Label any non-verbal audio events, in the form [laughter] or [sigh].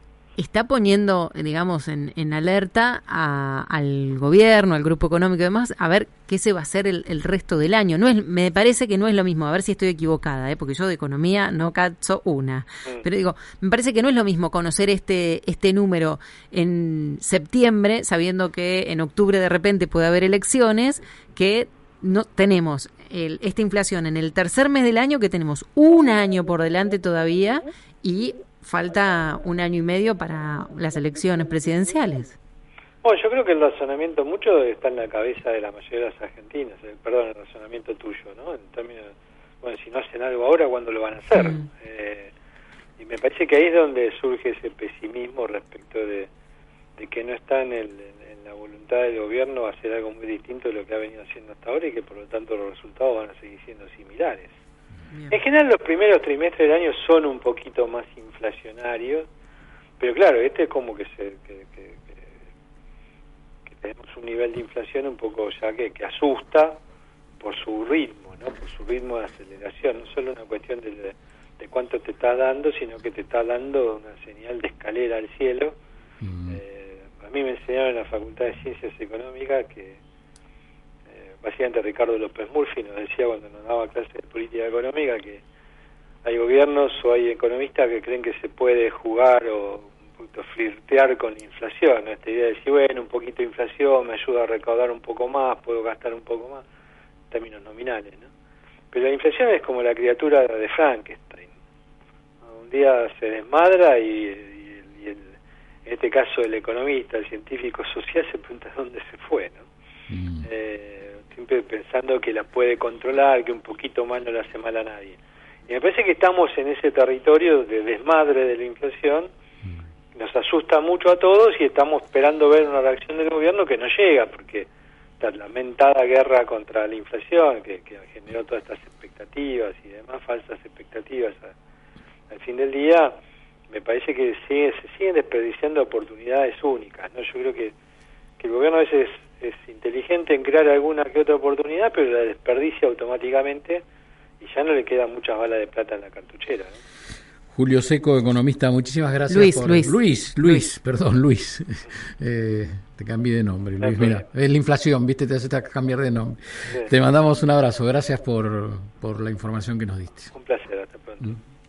está poniendo, digamos, en, en alerta al gobierno, al grupo económico y demás, a ver qué se va a hacer el, resto del año. No es, me parece que no es lo mismo, a ver si estoy equivocada, ¿eh? porque yo de economía no cacho una. Mm. Pero digo, me parece que no es lo mismo conocer este, este número en septiembre, sabiendo que en octubre de repente puede haber elecciones, que no tenemos esta inflación en el tercer mes del año, que tenemos un año por delante todavía y falta un año y medio para las elecciones presidenciales. Bueno, yo creo que el razonamiento mucho está en la cabeza de la mayoría de las argentinas, eh, perdón, el razonamiento tuyo, ¿no? En términos, bueno, si no hacen algo ahora, ¿cuándo lo van a hacer? Mm. Eh, y me parece que ahí es donde surge ese pesimismo respecto de, que no está en, el, en la voluntad del gobierno hacer algo muy distinto de lo que ha venido haciendo hasta ahora y que por lo tanto los resultados van a seguir siendo similares. En general los primeros trimestres del año son un poquito más inflacionarios, pero claro, este es como que, se, que, tenemos un nivel de inflación un poco ya que, que asusta por su ritmo, ¿no? por su ritmo de aceleración, no solo una cuestión de, de cuánto te está dando, sino que te está dando una señal de escalera al cielo. Mm. Eh, a mí me enseñaron en la Facultad de Ciencias Económicas que básicamente Ricardo López Murphy nos decía cuando nos daba clases de política económica que hay gobiernos o hay economistas que creen que se puede jugar o un poquito flirtear con la inflación, esta idea de decir, bueno, un poquito de inflación me ayuda a recaudar un poco más, puedo gastar un poco más, en términos nominales, ¿no? Pero la inflación es como la criatura de Frankenstein. Un día se desmadra y, en este caso el economista, el científico social se pregunta [laughs] dónde se fue, ¿no? Mm. Eh, siempre pensando que la puede controlar, que un poquito más no le hace mal a nadie. Y me parece que estamos en ese territorio de desmadre de la inflación, mm. nos asusta mucho a todos y estamos esperando ver una reacción del gobierno que no llega, porque esta lamentada guerra contra la inflación, que, generó todas estas expectativas y demás falsas expectativas al fin del día, me parece que sigue, se siguen desperdiciando oportunidades únicas. no Yo creo que, que el gobierno a veces es inteligente en crear alguna que otra oportunidad, pero la desperdicia automáticamente y ya no le quedan muchas balas de plata en la cartuchera. Julio Seco, economista, muchísimas gracias. Luis, por... Luis. Luis, Luis, perdón, Luis. [laughs] Eh, te cambié de nombre, Luis. Mira, es la inflación, viste, te hace cambiar de nombre. Te mandamos un abrazo, gracias por, por la información que nos diste. Un placer, hasta pronto.